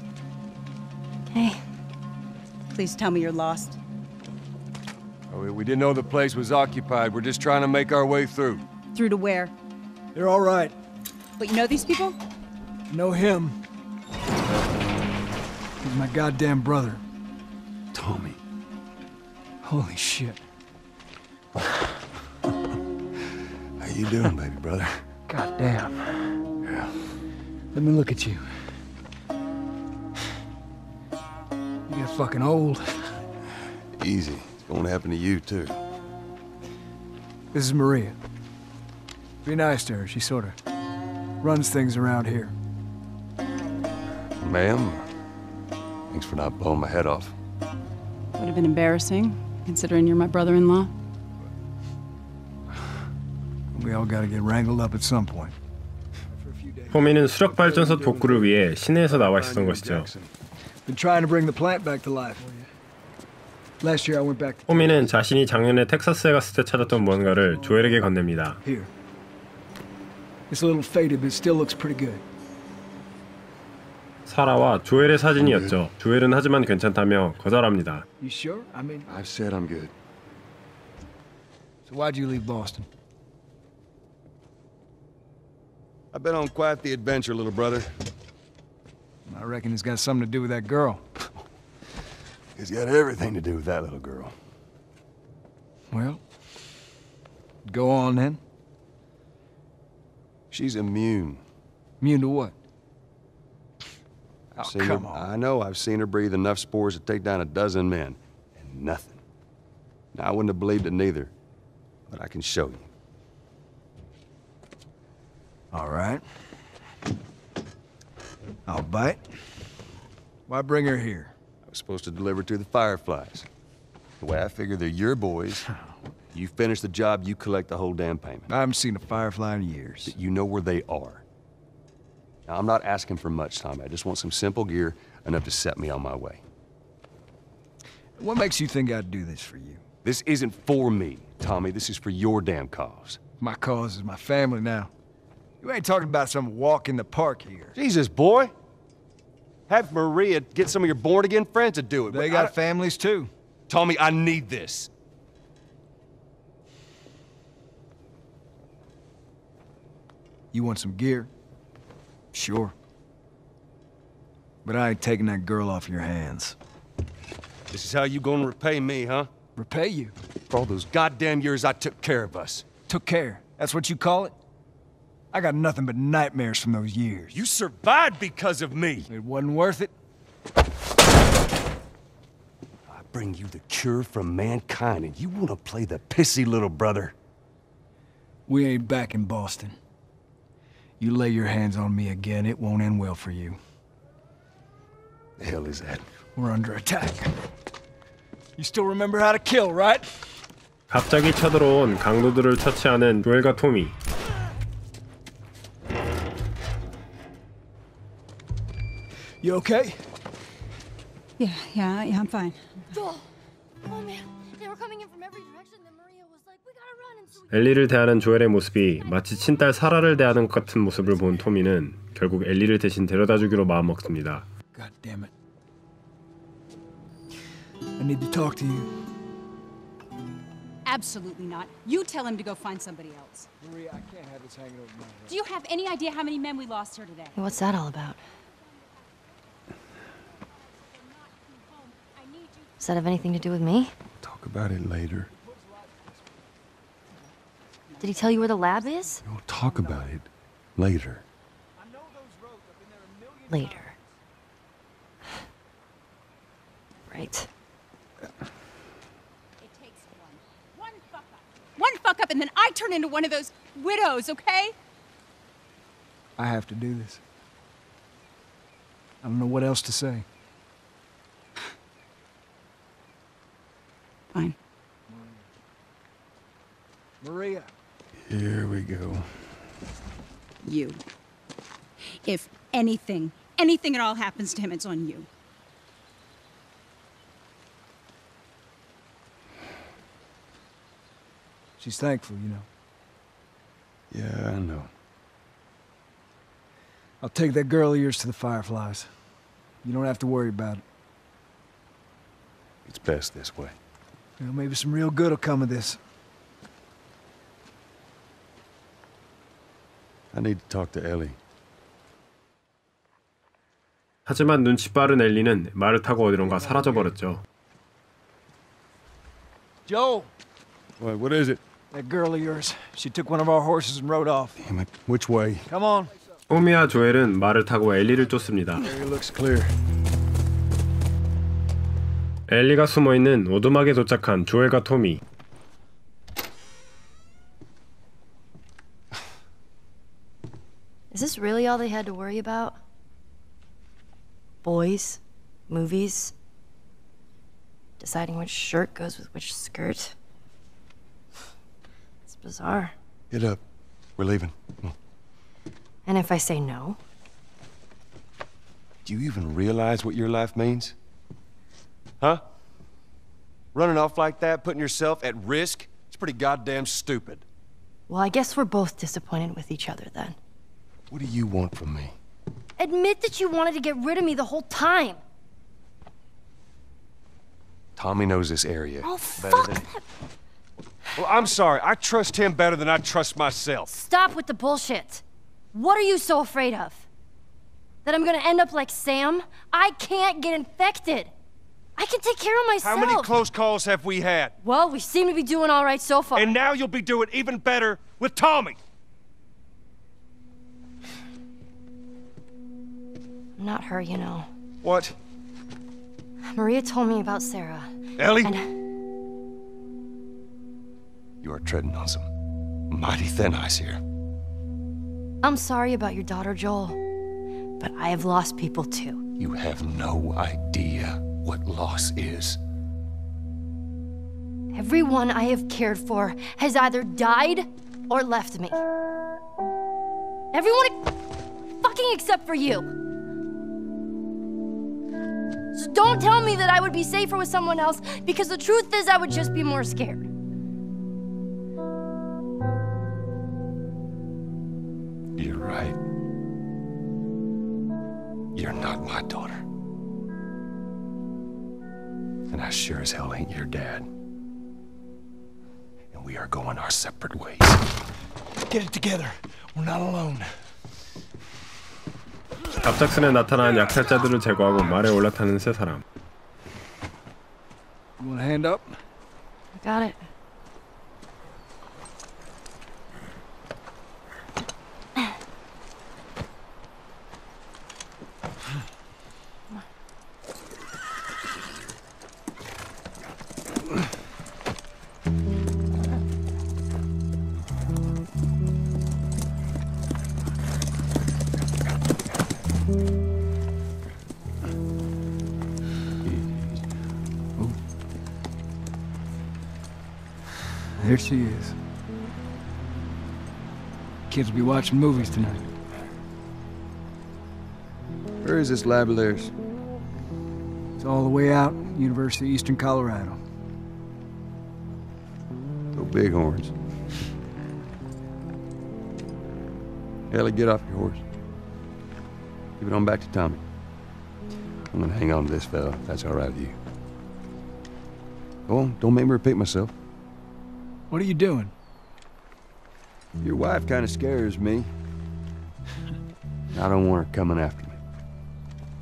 Okay. Please tell me you're lost. Oh, we- we didn't know the place was occupied. We're just trying to make our way through. Through to where? They're all right. But you know these people? Know him. He's my goddamn brother. Tommy. Holy shit. How you doing, baby brother? Goddamn. Yeah. Let me look at you. You get fucking old. Easy. Gonna happen to you, too. This is Maria. Be nice to her. She sort of runs things around here. Ma'am, thanks for not blowing my head off. Would have been embarrassing, considering you're my brother-in-law. We all gotta get wrangled up at some point. 포미는 수력 발전소 복구를 위해 시내에서 나와 있었던 것이죠. Been trying to bring the plant back to life. 호미는 자신이 작년에 텍사스에 갔을 때 찾았던 무언가를 조엘에게 건넵니다. 사라와 조엘의 사진이었죠. 조엘은 하지만 괜찮다며 거절합니다. You sure? I mean, I said I'm good. So why'd you leave Boston? I've been on quite the adventure, little brother. I reckon it's got something to do with that girl. It's got everything to do with that little girl. Well, go on then. She's immune. Immune to what? Oh, seen come her, on. I know I've seen her breathe enough spores to take down a dozen men, and nothing. Now, I wouldn't have believed it neither, but I can show you. All right. I'll bite. Why bring her here? Was supposed to deliver to the Fireflies. The way I figure they're your boys. You finish the job, you collect the whole damn payment. I haven't seen a Firefly in years. You know where they are. Now, I'm not asking for much, Tommy. I just want some simple gear, enough to set me on my way. What makes you think I'd do this for you? This isn't for me, Tommy. This is for your damn cause. My cause is my family now. You ain't talking about some walk in the park here. Jesus, boy. Have Maria get some of your born-again friends to do it. They got families too. Tommy, I need this. You want some gear? Sure. But I ain't taking that girl off your hands. This is how you gonna repay me, huh? Repay you? For all those goddamn years I took care of us. Took care. That's what you call it? I got nothing but nightmares from those years. You survived because of me! It wasn't worth it. I bring you the cure for mankind, and you wanna play the pissy little brother? We ain't back in Boston. You lay your hands on me again, it won't end well for you. The hell is that? We're under attack. You still remember how to kill, right? 갑자기 쳐들어온 강도들을 처치하는 조엘과 토미 You okay? Yeah, yeah, yeah, I'm fine. Oh, oh man, they were coming in from every direction. Then Maria was like, we gotta run. 엘리를 대하는 조엘의 모습이 마치 친딸 사라를 대하는 것 같은 모습을 본 토미는 결국 엘리를 대신 데려다 주기로 마음먹습니다. God damn it. I need to talk to you. Absolutely not. You tell him to go find somebody else. Maria, I can't have this hanging over my head. Do you have any idea how many men we lost here today? What's that all about? Does that have anything to do with me? Talk about it later. Did he tell you where the lab is? We'll talk about it later. Later. Right. It takes one. One fuck up. One fuck up, and then I turn into one of those widows, okay? I have to do this. I don't know what else to say. Fine. Maria. Here we go. You. If anything, anything at all happens to him, it's on you. She's thankful, you know. Yeah, I know. I'll take that girl of yours to the Fireflies. You don't have to worry about it. It's best this way. You know, maybe some real good will come of this. I need to talk to Ellie. 하지만 눈치 빠른 엘리는 말을 타고 어디론가 사라져 버렸죠. Joe! What, what is it? That girl of yours. She took one of our horses and rode off. Damn it. Which way? Come on. 호미와 조엘은 말을 타고 엘리를 쫓습니다. Area looks clear. 엘리가 숨어있는 오두막에 도착한 조엘과 토미 Is this really all they had to worry about? Boys? Movies? Deciding which shirt goes with which skirt? It's bizarre. Get up. We're leaving. Mm. And if I say no? Do you even realize what your life means? Huh? Running off like that, putting yourself at risk? It's pretty goddamn stupid. Well, I guess we're both disappointed with each other then. What do you want from me? Admit that you wanted to get rid of me the whole time. Tommy knows this area Oh, fuck than. that. Well, I'm sorry. I trust him better than I trust myself. Stop with the bullshit. What are you so afraid of? That I'm gonna end up like Sam? I can't get infected. I can take care of myself. How many close calls have we had? Well, we seem to be doing all right so far. And now you'll be doing even better with Tommy. I'm not her, you know. What? Maria told me about Sarah. Ellie? And You are treading on some mighty thin ice here. I'm sorry about your daughter, Joel. But I have lost people too. You have no idea what loss is. Everyone I have cared for has either died or left me. Everyone fucking except for you. So don't tell me that I would be safer with someone else because the truth is I would just be more scared. You're right. You're not my daughter. And I sure as hell ain't your dad. And we are going our separate ways. Get it together. We're not alone. 갑작스레 나타난 약탈자들을 제거하고 말에 올라타는 세 사람. You want a hand up? I got it. There she is. Kids will be watching movies tonight. Where is this lab of theirs? It's all the way out, University of Eastern Colorado. Go bighorns. Ellie, get off your horse. Give it on back to Tommy. I'm gonna hang on to this fella, if that's all right with you. Go on, don't make me repeat myself. What are you doing? Your wife kind of scares me. I don't want her coming after me.